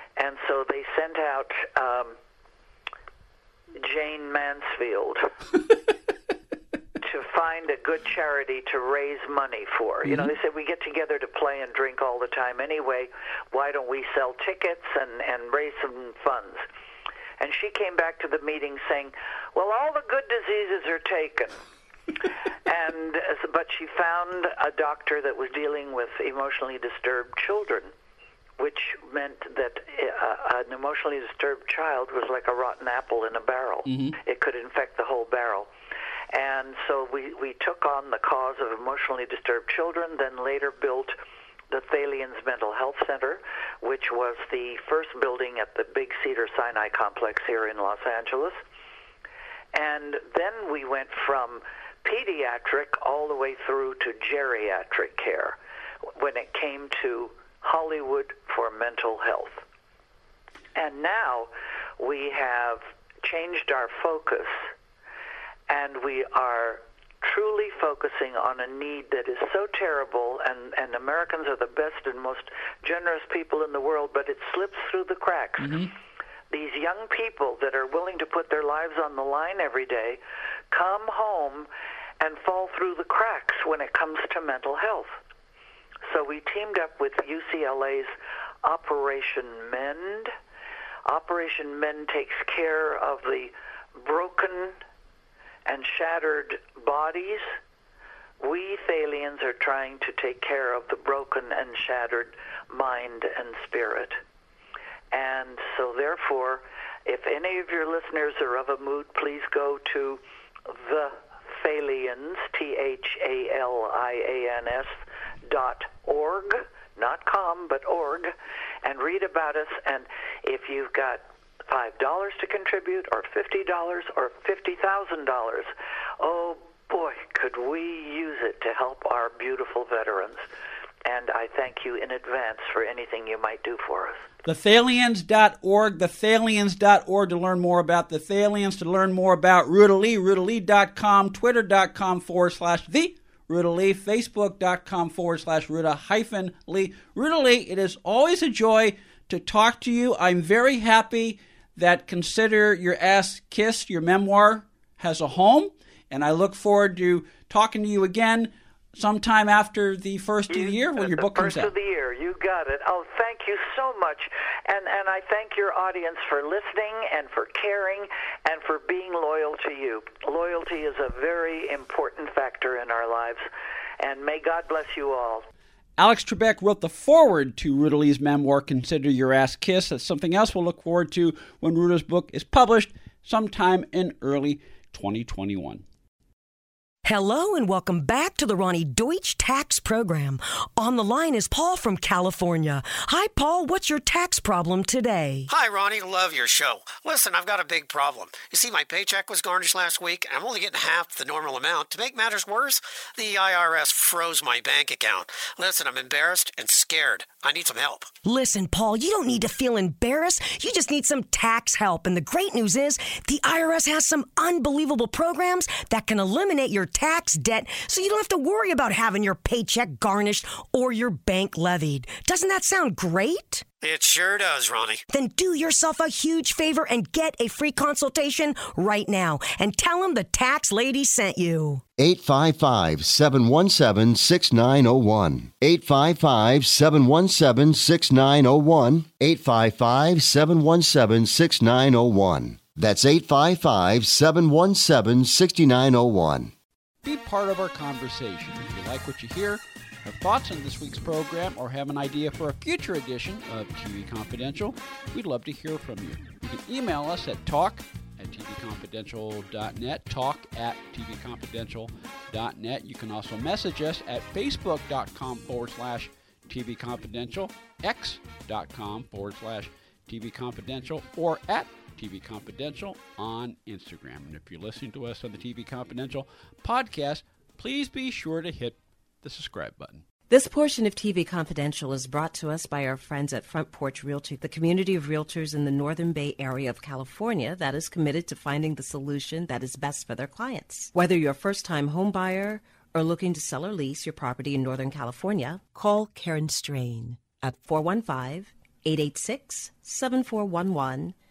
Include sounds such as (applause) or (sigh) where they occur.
And so they sent out um, Jayne Mansfield (laughs) to find a good charity to raise money for. You know, they said we get together to play and drink all the time anyway. Why don't we sell tickets and and raise some funds? And she came back to the meeting saying, "Well, all the good diseases are taken." And uh, but she found a doctor that was dealing with emotionally disturbed children which meant that uh, an emotionally disturbed child was like a rotten apple in a barrel. It could infect the whole barrel. And so we, we took on the cause of emotionally disturbed children, then later built the Thalians Mental Health Center, which was the first building at the Big Cedar Sinai complex here in Los Angeles. And then we went from pediatric all the way through to geriatric care when it came to Hollywood for mental health. And now we have changed our focus and we are truly focusing on a need that is so terrible and, and Americans are the best and most generous people in the world, but it slips through the cracks. Mm-hmm. These young people that are willing to put their lives on the line every day come home and fall through the cracks when it comes to mental health. So we teamed up with UCLA's Operation Mend. Operation Mend takes care of the broken and shattered bodies. We Thalians are trying to take care of the broken and shattered mind and spirit. And so, therefore, if any of your listeners are of a mood, please go to the Thalians, T H A L I A N S, dot org, not com, but org, and read about us. And if you've got five dollars to contribute, or fifty dollars, or fifty thousand dollars, oh boy, could we use it to help our beautiful veterans. And I thank you in advance for anything you might do for us. Thethalians.org, thethalians.org to learn more about the Thalians, to learn more about Ruta Lee, rutalee.com, twitter.com forward slash the Lee, facebook.com forward slash Ruta hyphen Lee. Ruta Lee, it is always a joy to talk to you. I'm very happy that Consider Your Ass Kissed, your memoir, has a home, and I look forward to talking to you again sometime after the first of the year when your book comes out. First of the year, you got it. Oh, thank you so much, and and I thank your audience for listening and for caring and for being loyal to you. Loyalty is a very important factor in our lives, and may God bless you all. Alex Trebek wrote the foreword to Ruta Lee's memoir, Consider Your Ass Kiss. That's something else we'll look forward to when Ruta's book is published sometime in early 2021. Hello and welcome back to the Roni Deutch Tax Program. On the line is Paul from California. Hi, Paul. What's your tax problem today? Hi, Roni. Love your show. Listen, I've got a big problem. You see, my paycheck was garnished last week, and I'm only getting half the normal amount. To make matters worse, the IRS froze my bank account. Listen, I'm embarrassed and scared. I need some help. Listen, Paul, you don't need to feel embarrassed. You just need some tax help. And the great news is the IRS has some unbelievable programs that can eliminate your tax debt so you don't have to worry about having your paycheck garnished or your bank levied. Doesn't that sound great? It sure does, Roni. Then do yourself a huge favor and get a free consultation right now and tell them the tax lady sent you. 855 717 6901. 855 717 6901. 855 717 6901. That's 855 717 6901. Part of our conversation. If you like what you hear, have thoughts on this week's program, or have an idea for a future edition of TV Confidential, we'd love to hear from you. You can email us at talk at tvconfidential.net, talk at tvconfidential.net. You can also message us at facebook.com forward slash TV tvconfidential, x.com forward slash tvconfidential, or at TV Confidential on Instagram. And if you're listening to us on the TV Confidential podcast, please be sure to hit the subscribe button. This portion of TV Confidential is brought to us by our friends at Front Porch Realty, the community of realtors in the Northern Bay area of California that is committed to finding the solution that is best for their clients. Whether you're a first time home buyer or looking to sell or lease your property in Northern California, call Karen Strain at 415 886 7411